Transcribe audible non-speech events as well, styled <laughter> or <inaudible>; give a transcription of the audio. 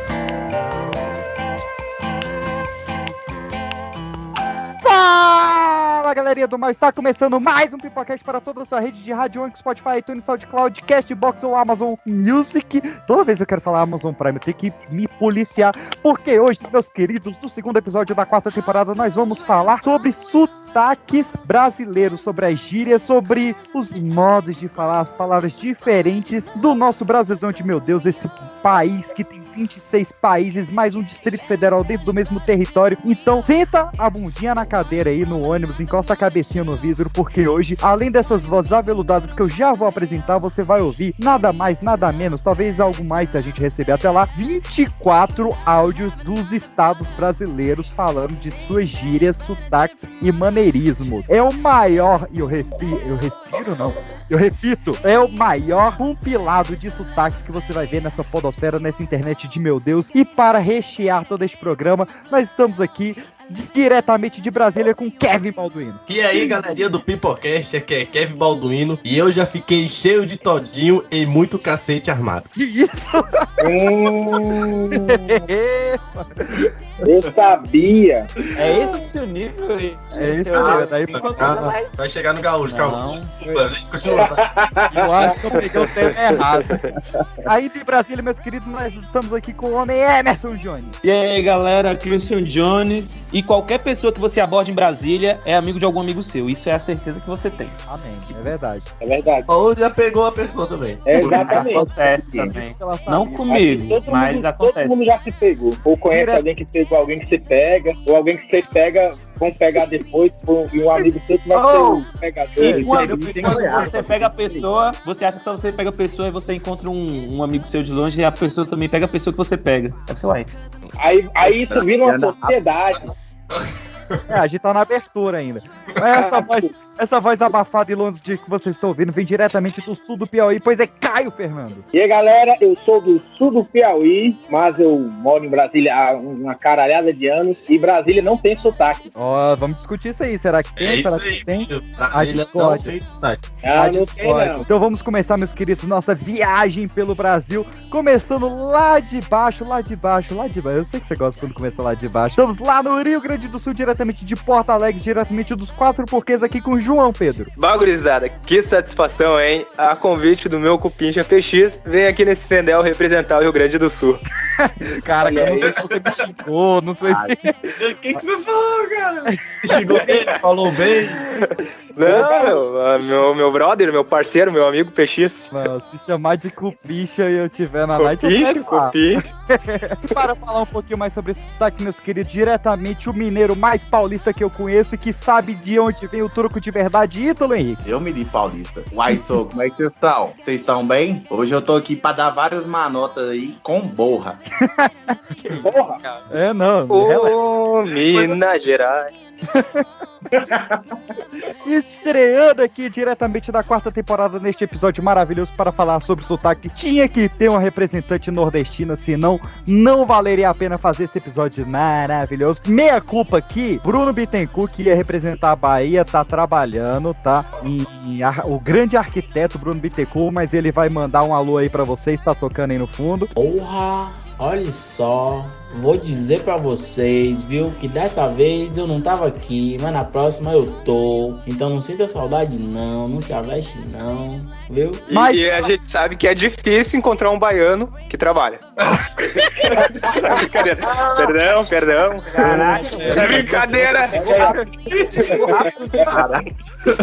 Fala galerinha do mal, está começando mais um Pipocast para toda a sua rede de rádio, Anchor, Spotify, iTunes, SoundCloud, Castbox ou Amazon Music. Toda vez que eu quero falar Amazon Prime, eu tenho que me policiar, porque hoje, meus queridos, no segundo episódio da quarta temporada, nós vamos falar sobre sotaques brasileiros, sobre as gírias, sobre os modos de falar, as palavras diferentes do nosso Brasilzão de meu Deus, esse país que tem 26 países, mais um Distrito Federal dentro do mesmo território. Então, senta a bundinha na cadeira aí no ônibus, encosta a cabecinha no vidro, porque hoje, além dessas vozes aveludadas que eu já vou apresentar, você vai ouvir nada mais, nada menos, talvez algo mais se a gente receber até lá, 24 áudios dos estados brasileiros falando de suas gírias, sotaques e maneirismos. É o maior, e eu respiro, eu respiro não, eu repito, é o maior compilado de sotaques que você vai ver nessa podosfera, nessa internet de meu Deus. E para rechear todo este programa, nós estamos aqui diretamente de Brasília com Kevin Balduino. E aí, galerinha do Pipocast, aqui é Kevin Balduino. E eu já fiquei cheio de todinho e muito cacete armado. Que isso? Hum, <laughs> eu sabia. É esse o seu nível aí. É isso, Eu- cara, daí pra você vai- Vai chegar no gaúcho, calma. Não. Desculpa, a gente continua. tá? Eu acho que eu peguei o tema errado. Aí de Brasília, meus queridos, nós estamos aqui com o homem Emerson Jones. E aí, galera, aqui é o Jones. E qualquer pessoa que você aborde em Brasília é amigo de algum amigo seu. Isso é a certeza que você tem. Amém, é verdade. É verdade. Ou já pegou a pessoa também. É exatamente. Acontece também. Não comigo, mas mundo, acontece. Todo mundo já se pegou. Ou conhece Direto. alguém que pegou alguém que você pega, ou alguém que você pega, vão pegar depois, e um amigo seu que vai ser Oh! o pegador. E quando, quando você pega a pessoa, você acha que só você pega a pessoa e você encontra um, um amigo seu de longe e a pessoa também pega a pessoa que você pega. É seu aí. Aí, aí isso vira uma sociedade. É, a gente tá na abertura ainda. Essa voz, Essa voz abafada e longe de que vocês estão ouvindo vem diretamente do sul do Piauí, pois é Caio Fernando. E aí, galera, eu sou do sul do Piauí, mas eu moro em Brasília há uma caralhada de anos e Brasília não tem sotaque. Ó, vamos discutir isso aí. Será que tem? É Será que aí, tem? filho. A Brasília não tem sotaque. Ah, não tem discordo. não. Então vamos começar, meus queridos, nossa viagem pelo Brasil. Começando lá de baixo, lá de baixo, lá de baixo. Eu sei que você gosta quando começa lá de baixo. Estamos lá no Rio Grande do Sul, diretamente de Porto Alegre, diretamente dos quatro porquês aqui com o João Pedro. Bagurizada, que satisfação, hein? A convite do meu cupincha PX, vem aqui nesse Stendel representar o Rio Grande do Sul. <laughs> Cara, eu não sei se você me xingou, não sei se. O que, que você falou, cara? Você chegou bem, falou bem. Não, meu, <laughs> ah, meu, meu brother, meu parceiro, meu amigo PX. Mano, se chamar de cupicha e eu tiver na night, eu cupincha. <laughs> Para falar um pouquinho mais sobre esse sotaque, meus queridos, diretamente o mineiro mais paulista que eu conheço e que sabe de onde vem o truco de verdade, Ítalo Henrique. Eu me di paulista. Uai, sou, como é que vocês estão? Vocês estão bem? Hoje eu tô aqui pra dar várias manotas aí com borra. <laughs> Porra, É, não. Ô, Minas Gerais. <laughs> Estreando aqui diretamente da quarta temporada neste episódio maravilhoso para falar sobre sotaque. Tinha que ter uma representante nordestina, senão não valeria a pena fazer esse episódio maravilhoso. Meia culpa aqui, Bruno Bittencourt, que ia representar a Bahia, tá trabalhando, tá? E, e a- o grande arquiteto Bruno Bittencourt, mas ele vai mandar um alô aí pra vocês, tá tocando aí no fundo. Porra, olha só, vou dizer pra vocês, viu, que dessa vez eu não tava aqui, mas na próxima eu tô. Então não sinta saudade não, não se aveste não, viu? E, Mas- e a gente sabe que é difícil encontrar um baiano que trabalha. Brincadeira. <laughs> Perdão, perdão. Caraca, É brincadeira.